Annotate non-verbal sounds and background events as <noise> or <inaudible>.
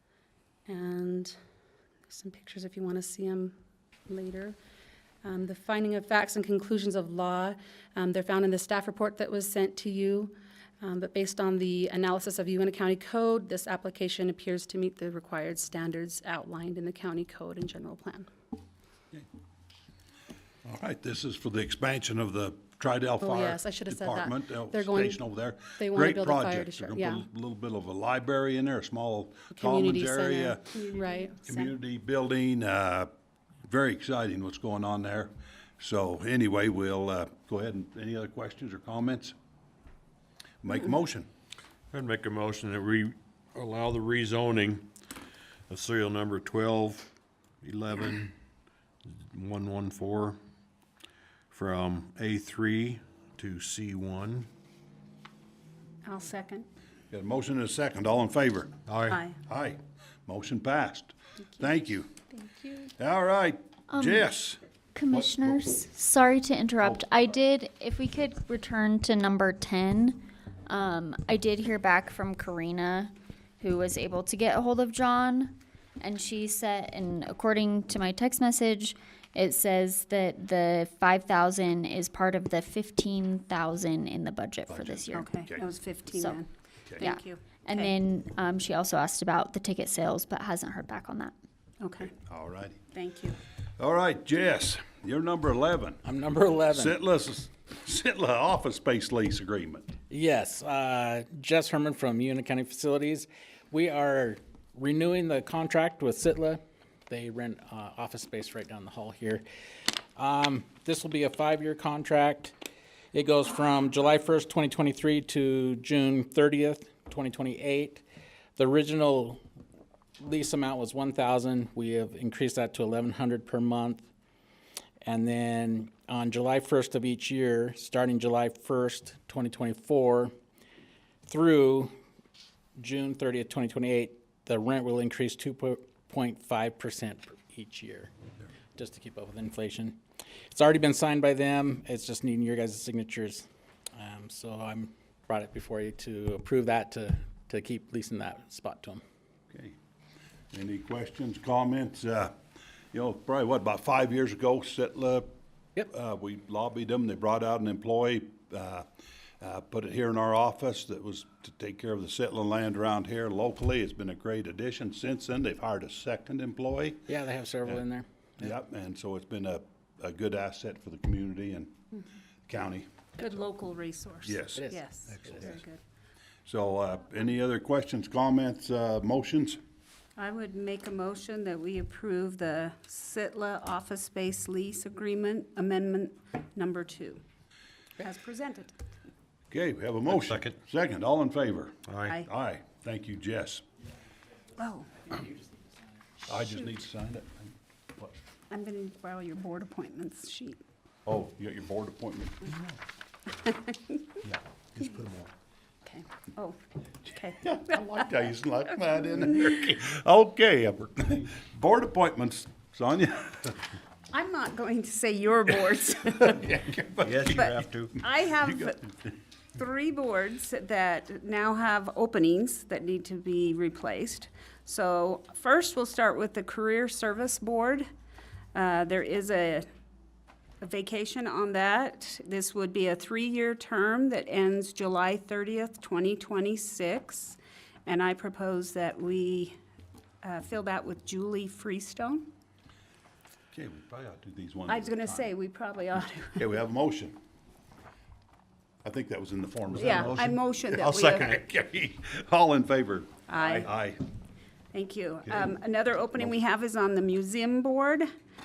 And there's some pictures if you want to see them later. Um, The finding of facts and conclusions of law, um, they're found in the staff report that was sent to you. Um, But based on the analysis of UNT County Code, this application appears to meet the required standards outlined in the county code and general plan. All right, this is for the expansion of the Tridell Oh, Fire yes, I should have said that. Department, uh, They're going- station over there. they wanna build a fire district, Great project. They're gonna put a little bit of a library in there, a small Community Commons center, area, right. community building, uh, very exciting what's going on there. So anyway, we'll, uh, go ahead and, any other questions or comments? Make a motion. I'd make a motion that we allow the rezoning of serial number twelve, eleven, one, one, four from Um, A three to C one. I'll second. Got a motion and a second, all in favor? Aye. Aye, motion passed. Thank you. Thank you. All right, Jess. Commissioners, sorry to interrupt. I did, if we could return to number 10, um, I did hear back from Karina, who was able to get a hold of John, and she said, and according to my text message, it says that the 5,000 is part of the 15,000 in the budget for this year. Okay, Okay. that was 15 So- then. Yeah. Thank you. And Okay. then um, she also asked about the ticket sales, but hasn't heard back on that. Okay, All righty. thank you. All right, Jess, you're number 11. I'm number 11. Sitla's, Sitla office space lease agreement. Yes, uh, Jess Herman from Una County Facilities. We are renewing the contract with Sitla. They rent uh, office space right down the hall here. Um, This will be a five-year contract. It goes from July 1st, 2023 to June 30th, 2028. The original lease amount was 1,000. We have increased that to 1,100 per month. And then on July 1st of each year, starting July 1st, 2024, through June 30th, 2028, the rent will increase 2.5% each year, just to keep up with inflation. It's already been signed by them, it's just needing your guys' signatures. Um, So I'm, brought it before you to approve that, to, to keep leasing that spot to them. Okay. Any questions, comments? Uh, You know, probably what, about five years ago, Sitla? Yep. uh, We lobbied them, they brought out an employee, uh, uh, put it here in our office that was to take care of the Sitla land around here locally. It's been a great addition since then. They've hired a second employee. Yeah, they have several in there. Yep, and so it's been a, a good asset for the community and county. Good local resource. Yes. It is. Yes, very good. So, uh, any other questions, comments, uh, motions? I would make a motion that we approve the Sitla office space lease agreement amendment number two, as presented. Okay, we have a motion. Second. Second, all in favor? Aye. Aye. Aye, thank you, Jess. Oh, I just need to sign it. What? I'm going to borrow your board appointments sheet. Oh, you got your board <laughs> appointment. <laughs> Okay, oh, okay. I like how you <laughs> snuck that in there. Okay, Albert. <laughs> board appointments, <laughs> Sonia. I'm not going to say your boards. <laughs> Yes, you But- have to. I have three boards that now have openings that need to be replaced. So first, we'll start with the Career Service Board. Uh, There is a a vacation on that. This would be a three-year term that ends July 30th, 2026. And I propose that we uh, fill that with Julie Freestone. Okay, we probably ought to do these one I at was a going to time. say, we probably ought to. Okay, we have a motion. I think that was in the form of. Yeah, I motion that we. uh, I'll second it. Okay, All in favor? Aye. Aye. Thank you. Um, Another opening we have is on the museum board.